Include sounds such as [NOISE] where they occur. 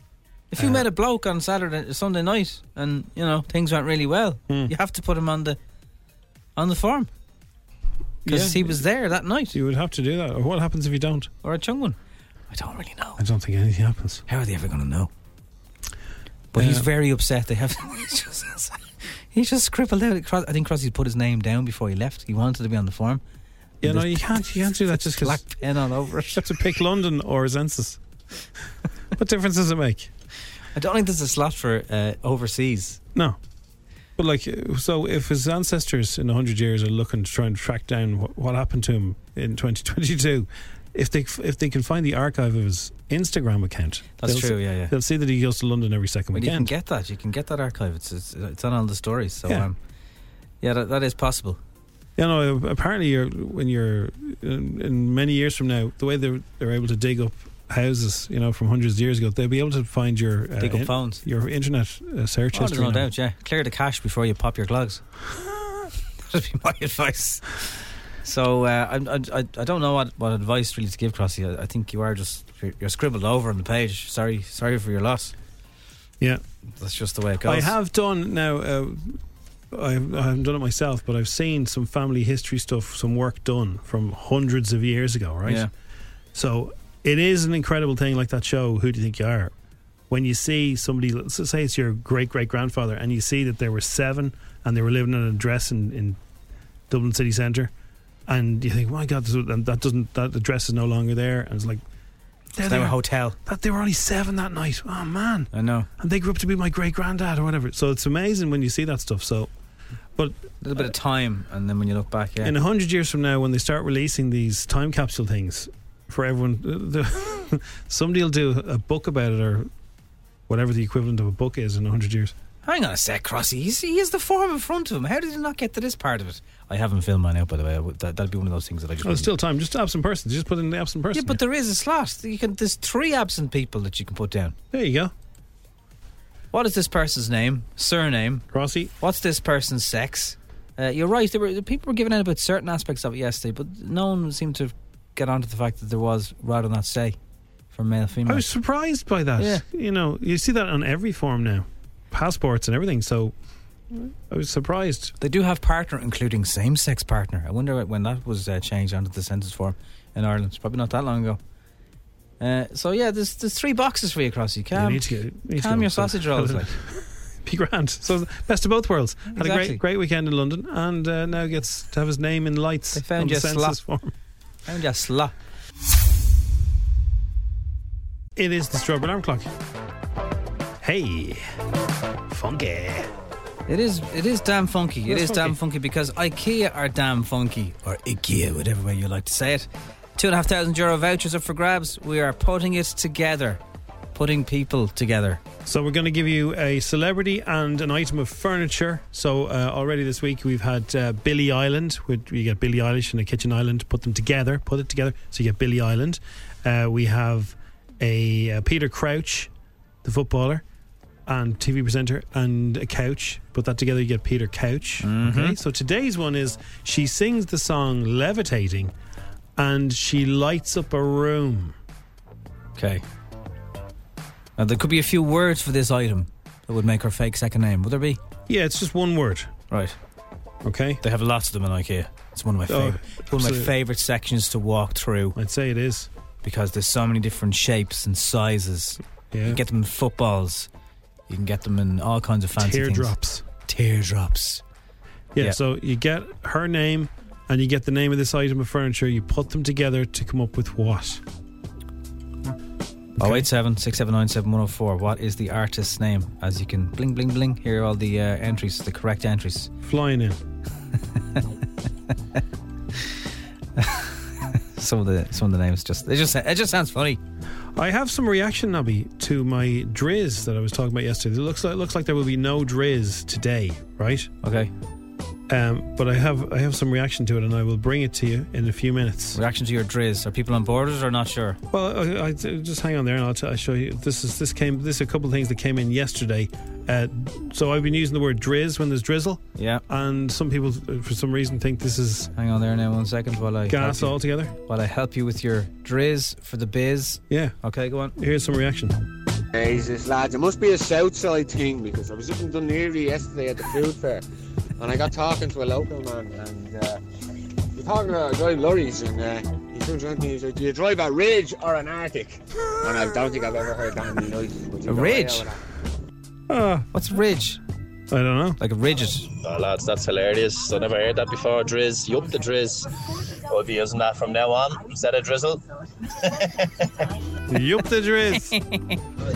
If Uh. you met a bloke on Saturday, Sunday night, and you know things went really well, Hmm. you have to put him on the on the form because Yeah. he was there that night, you would have to do that. Or what happens if you don't? or a chung one. I don't really know. I don't think anything happens. How are they ever going to know? But he's Uh, very upset. They have [LAUGHS] he's just, he's just scribbled out. Cros- I think Crosby's put his name down before he left. He wanted to be on the form. Yeah, And no, there's you can't. You can't [LAUGHS] do that just because black pen all over you it. have to pick London or [LAUGHS] census. what difference does it make? I don't think there's a slot for uh, overseas. No. But like, uh, so if his ancestors in hundred years are looking to try and track down what, what happened to him in 2022, if they f- if they can find the archive of his Instagram account, That's they'll true, See, yeah, yeah. They'll see that he goes to London every second Well, you can weekend. get that. You can get that archive. It's it's, it's on all the stories. So Yeah. yeah, um, yeah that, that is possible. You know, apparently, you're when you're in, in many years from now, the way they're they're able to dig up houses, you know, from hundreds of years ago, they'll be able to find your uh, Dig up in- phones. your internet uh, search Oh, there's history. no now. doubt. Yeah, clear the cache before you pop your clogs. [LAUGHS] That'd be my [LAUGHS] advice. So uh, I, I, I I don't know what, what advice really to give, Crossy. I, I think you are just you're, you're scribbled over on the page. Sorry, sorry for your loss. Yeah. That's just the way it goes. I have done now. Uh, I, I haven't done it myself, but I've seen some family history stuff, some work done from hundreds of years ago, right? Yeah. So it is an incredible thing, like that show. Who do you think you are? When you see somebody, let's say it's your great great grandfather, and you see that there were seven and they were living in an address in, in Dublin city centre, and you think, my God, this- and that doesn't that address is no longer there, and it's like. It's There now they a are. hotel. That they were only seven that night. Oh man! I know. and they grew up to be my great granddad or whatever. So it's amazing when you see that stuff. So, but A little bit of time, and then when you look back, yeah. in a hundred years from now, when they start releasing these time capsule things for everyone, [LAUGHS] the, the- somebody will do a book about it or whatever the equivalent of a book is in a hundred years. Hang on a sec, Crossy. He's, he has the form in front of him. How did he not get to this part of it? I haven't filled mine out, by the way. I would- That, that'd be one of those things that I just. Oh, there's still wouldn't- time. Just absent person. Just put in the absent person. yeah, but there is a slot. You can. There's three absent people that you can put down. there you go, What is this person's name? Surname? Crossy. What's this person's sex? Uh, you're right. There were the people were giving out about certain aspects of it yesterday, but no one seemed to get onto the fact that there was rather not say for male female. I was surprised by that. Yeah. You know, you see that on every form now, passports and everything. So I was surprised. They do have partner, including same sex partner. I wonder when that was uh, changed onto the sentence form in Ireland. It's probably not that long ago. Uh, so yeah, there's there's three boxes for you, Crossy. Calm, need to get- need to calm go your on some- sausage [LAUGHS] rolls. like. Be grand. So best of both worlds. Had a Exactly. great, great weekend in London, and uh, now gets to have his name in lights. They found on the your census slot. form. Found your slot. It is the strawberry alarm clock. Hey, funky. It is it is damn funky. it That's is damn funky because IKEA are damn funky or IKEA, whatever way you like to say it. Two and a half thousand euro vouchers up for grabs. We are putting it together, putting people together. So we're going to give you a celebrity and an item of furniture. So uh, already this week we've had uh, Billy Island. where You get Billie Eilish and a kitchen island. Put them together. Put it together. So you get Billy Island. Uh, we have a uh, Peter Crouch, the footballer, and TV presenter, and a couch. Put that together, you get Peter Couch. Okay. So today's one is she sings the song "Levitating," and she lights up a room. Okay. Now there could be a few words for this item that would make her fake second name. Would there be? Yeah, it's just one word. Right. Okay. They have lots of them in IKEA. It's one of my Oh, favorite, one of my absolutely. favorite sections to walk through. I'd say it is because there's so many different shapes and sizes. You Yeah. can get them in footballs. You can get them in all kinds of fancy things. Teardrops. Teardrops. Yeah, Yeah. so you get her name and you get the name of this item of furniture. You put them together to come up with what? Oh eight seven six seven nine seven one zero four. What is the artist's name? As you can bling bling bling. Here are all the uh, entries, the correct entries. Flying in. Some of the some of the names just it just it just sounds funny. I have some reaction, Nobby, to my drizz that I was talking about yesterday. It looks like looks like there will be no drizz today, right? Okay. Um, but I have I have some reaction to it, and I will bring it to you in a few minutes. Reaction to your drizz. Are people on board with it or not sure? Well, I, I, just hang on there, and I'll, t- I'll show you. This is this came. This is a couple of things that came in yesterday. Uh, so I've been using the word drizz when there's drizzle, Yeah. and some people, uh, for some reason, think this is Hang on there now one second while I gas help you, altogether. while I help you with your drizz for the biz. Yeah. Okay, go on. Here's some reaction. Jesus, lads, it must be a Southside thing because I was up in Dunleary yesterday at the food fair and I got talking to a local man and uh, we're talking about driving lorries and uh, he turns around to me and he's like, Do you drive a Ridge or an Arctic? And I don't think I've ever heard that in my life. but you A go, ridge? "Yeah, well, Uh, What's ridge? I don't know. Like a rigid. [LAUGHS] Oh, lads, that's hilarious. I never heard that before. Drizz, yup, the drizz. I'll be using that from now on instead of drizzle. [LAUGHS] yup, the drizz.